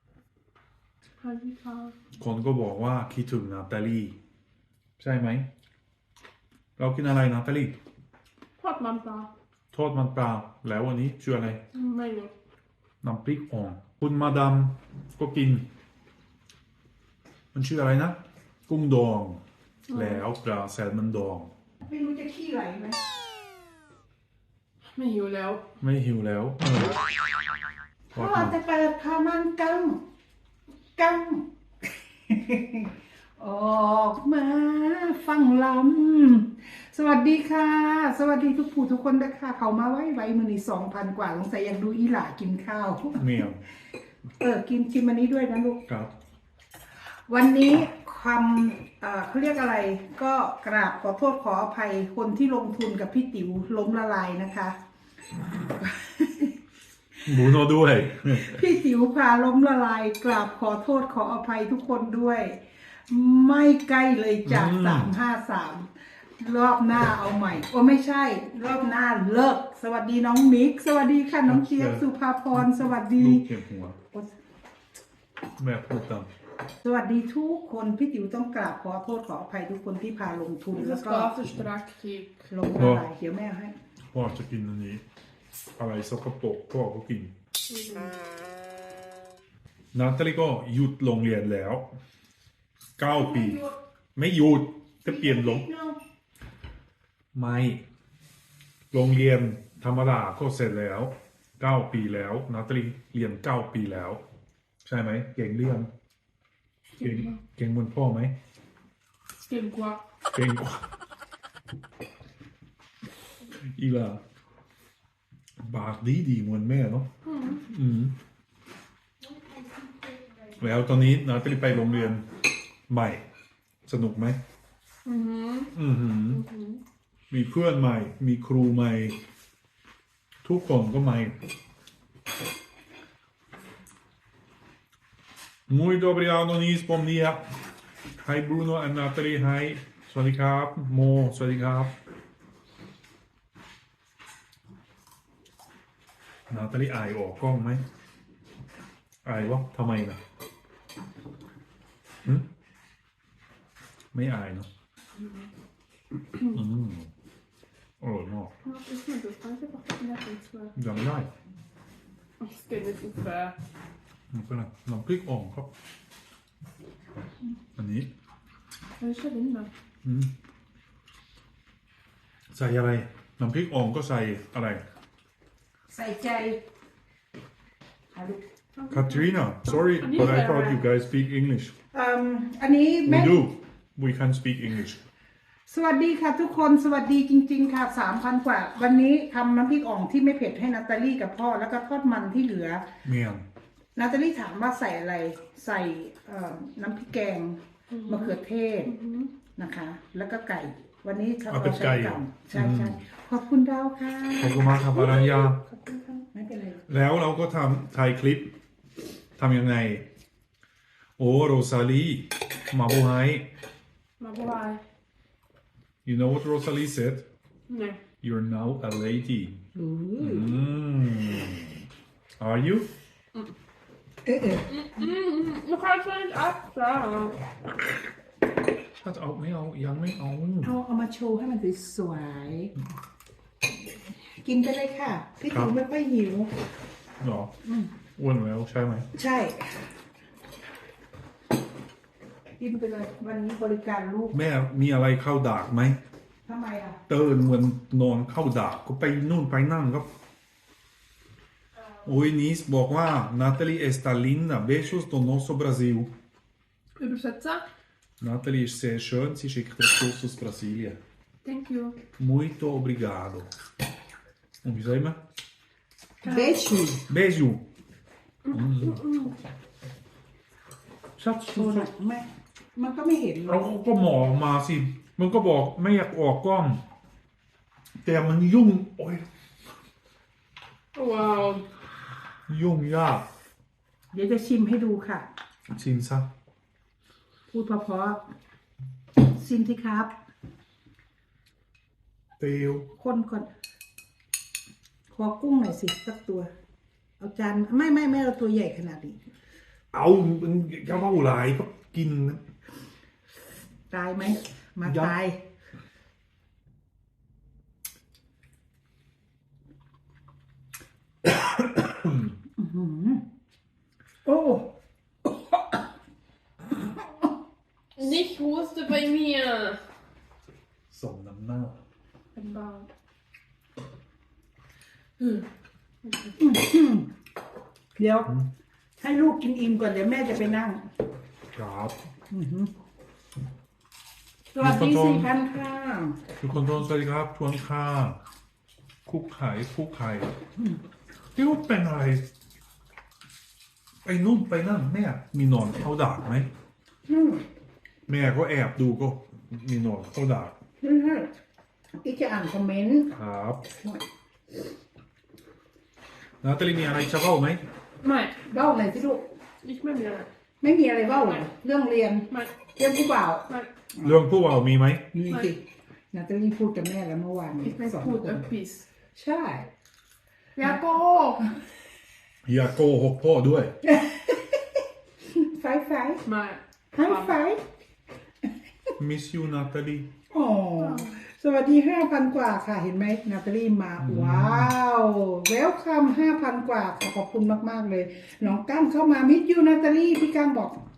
สวัสดีค่ะคนก็บอกว่าคิดถึงนาตาลี ใช่ไหม เรากินอะไรนาตาลีทอดมันปลาทอดมันปลาแล้ววันนี้ชื่ออะไร ไม่รู้น้ำพริกอ่อนคุณมาดามก็กิน มันชื่ออะไรนะ กุ้งดอง แล้วปลาแซลมอนดอง ไม่รู้จะขี้ไหลไหม ไม่หิวแล้วไม่หิวแล้วเออพอพ่อกินจะเปิดข้าวมันกังกัง ออกมาฟังลำสวัสดีค่ะ สวัสดีทุกผู้ทุกคนด้วยค่ะเขามาไว้ไว้มือนี่สองพันกว่าสงสัยยังดูอีหล่ากินข้าว เมียวเออกินชิมอันนี้ด้วยนะลูก ครับ วันนี้ความเอ่อเขาเรียกอะไร ก็กราบขอโทษขออภัยคนที่ลงทุนกับพี่ติ๋วล้มละลายนะคะ บูโนด้วย พี่ติ๋วพาล้มละลายกราบขอโทษขออภัยทุกคนด้วย ไม่ใกล้เลยจากอืม สามห้าสามรอบหน้าเอาใหม่ โอ้ไม่ใช่ รอบหน้าเลิก สวัสดีน้องมิก สวัสดีค่ะน้องเจี๊ยบสุภาพรสวัสดี ลูกเก็บหัว แม่พูดตามสวัสดีทุกคนพี่ติ๋วต้องกราบขอโทษขออภัยทุกคนที่พาลงทุน Det แล้ว ska ก็ vara för strax typ. ลงละลายเดี๋ยวแม่เอาให้ พ่อจะกินอันนี้ อะไรสกปรกพ่อก็กินนาตาลีก็หยุดโรงเรียนแล้วเก้าปี ไม่หยุดจะเปลี่ยนลงไม่โรงเรียนธรรมดาก็เสร็จแล้วเก้าปีแล้วนาตาลีเรียนเก้าปีแล้ว ใช่ไหมเก่งเรื่องเก่งเก่งเหมือนพ่อไหม Skriv quoi? เก่งกว่าอีล่ะ บากดีดีเหมือนแม่เนาะอืม แล้วตอนนี้นาตาลีไปโรงเรียนใหม่ สนุกไหม Mhm. อือหือมีเพื่อนใหม่ มีครูใหม่ ทุกคนก็ใหม่ Muito obrigado, Nis. Bom dia. Hi, Bruno and Natalie. Hi. สวัสดีครับ โม สวัสดีครับ นาตาลีอายออกกล้องไหมอายวะทำไมนะหึไม่อายเนาะอืมอร่อยมาก Ja, det är inte kanske bara för att jag tror. ยังไม่ได้ Ska det inte มันเป็นอะไรน้ำพริกอ่องครับ อันนี้ Jag kör in då. อืมใส่อะไรน้ำพริกอ่องก็ใส่อะไร ใส่ใจเอาลูก Katrina sorry but I thought you guys speak English อืมอันนี้ we แม่ do we can speak English สวัสดีค่ะทุกคนสวัสดีจริง ๆ ค่ะสามพันกว่า วันนี้ทำน้ำพริกอ่องที่ไม่เผ็ดให้นาตาลี่กับพ่อแล้วก็ทอดมันที่เหลือเมียนนาตาลี่ถามว่าใส่อะไร ใส่เอ่อน้ำพริกแกงมะเขือเทศนะคะ แล้วก็ไก่ วันนี้เขาเอาเป็นไก่เหรอ ใช่ใช่ขอบคุณดาวค่ะขอบคุณมากครับปารัญญาไม่เป็นไรแล้วเราก็ทำถ่ายคลิปทำยังไง โอ้โรซาลีมาโบไฮ Men vad you know what Rosalie said Nej. you're now a lady Mm. Are you? เออเออ Mm, nu kanske inte äta. ถ้าจะเอาไม่เอายังไม่เอาเอาเอามาโชว์ให้มันสวยๆกินไปเลยค่ะ พี่ครัติ๋บวไม่ค่อยหิวหรออ้วนแล้วใช่ไหม ใช่ กินไปเลย วันนี้บริการลูก แม่มีอะไรเข้าดากไหมทำไมอะเตือนเหมือนนอนเข้าดากก็ไปนู่นไปนั่นครับโอ้ยนิสบอกว่า Natalie está linda beijos do nosso Brasil Översätta. Nathalie ist sehr schön, sie schickt einen Kuss aus Brasilien. Thank you. Muito obrigado. Und wie sagen wir? Beijo. Beijo. Mm. Schatz, oh, du ไม่มันก็ไม่เห็นหรเราอกก็หมอออกมาสิ มันก็บอกไม่อยากออกกล้อง แต่มันยุ่ง โอ้ย ว้าว ยุ่งยาก เดี๋ยวจะชิมให้ดูค่ะ ชิมซะ พูดเพราะๆชิมสิครับเตียวคนก่อนอกุ้งหน่อยสิสักตัว เอาจานไม่ไม่ไม่เอาตัวใหญ่ขนาดนี้ เอามันจะว่าหลายก็กินนะ ตายไหม มายับ ตาย อื้อหือโอ้ Nicht Huste bei mir. สมน้ำหน้า Ein Bart. เดี๋ยวให้ลูกกินอิ่มก่อนเดี๋ยวแม่จะไปนั่งครับ อื้อหือสวัสดีมีคนโทรสี่พันค่ะทุกคนทุกคนสวัสดีครับทวนค่าคุกไข่คุกไข่ที่รู้เป็นอะไรไปนู่นไปนั่นแม่มีหนอนเข้าดากไหมอืม แม่ก็แอบดูก็มีหนอนเข้าดากนี่ฮะอีกจะอ่านคอมเมนต์ครับนาตาลีมีอะไรจะเล่าไหม Nein, เบ้าหน่อยสิลูก nicht mehr mir. ไม่มีอะไรเบ้าเหรอเรื่องเรียน Nein, เรื่องผู้บ่าว nein. เรื่องผู้ว่ามีไหมมีสินาตาลีพูดกับแม่แล้วเมื่อวานนี้ Ich weiß สอน gut, คน etwas. ใช่ Jakob! อย่าโกหกพ่อด้วยไฟไฟ Nein. ไฟไฟ miss you นาตาลีอ๋อ สวัสดีห้าพันกว่าค่ะ เห็นไหมนาตาลีมา ว้าวเวลคัมห้าพันกว่าค่ะขอบคุณมาก ๆ เลย น้องกั้งเข้ามามิดยูนาตาลีพี่กั้งบอก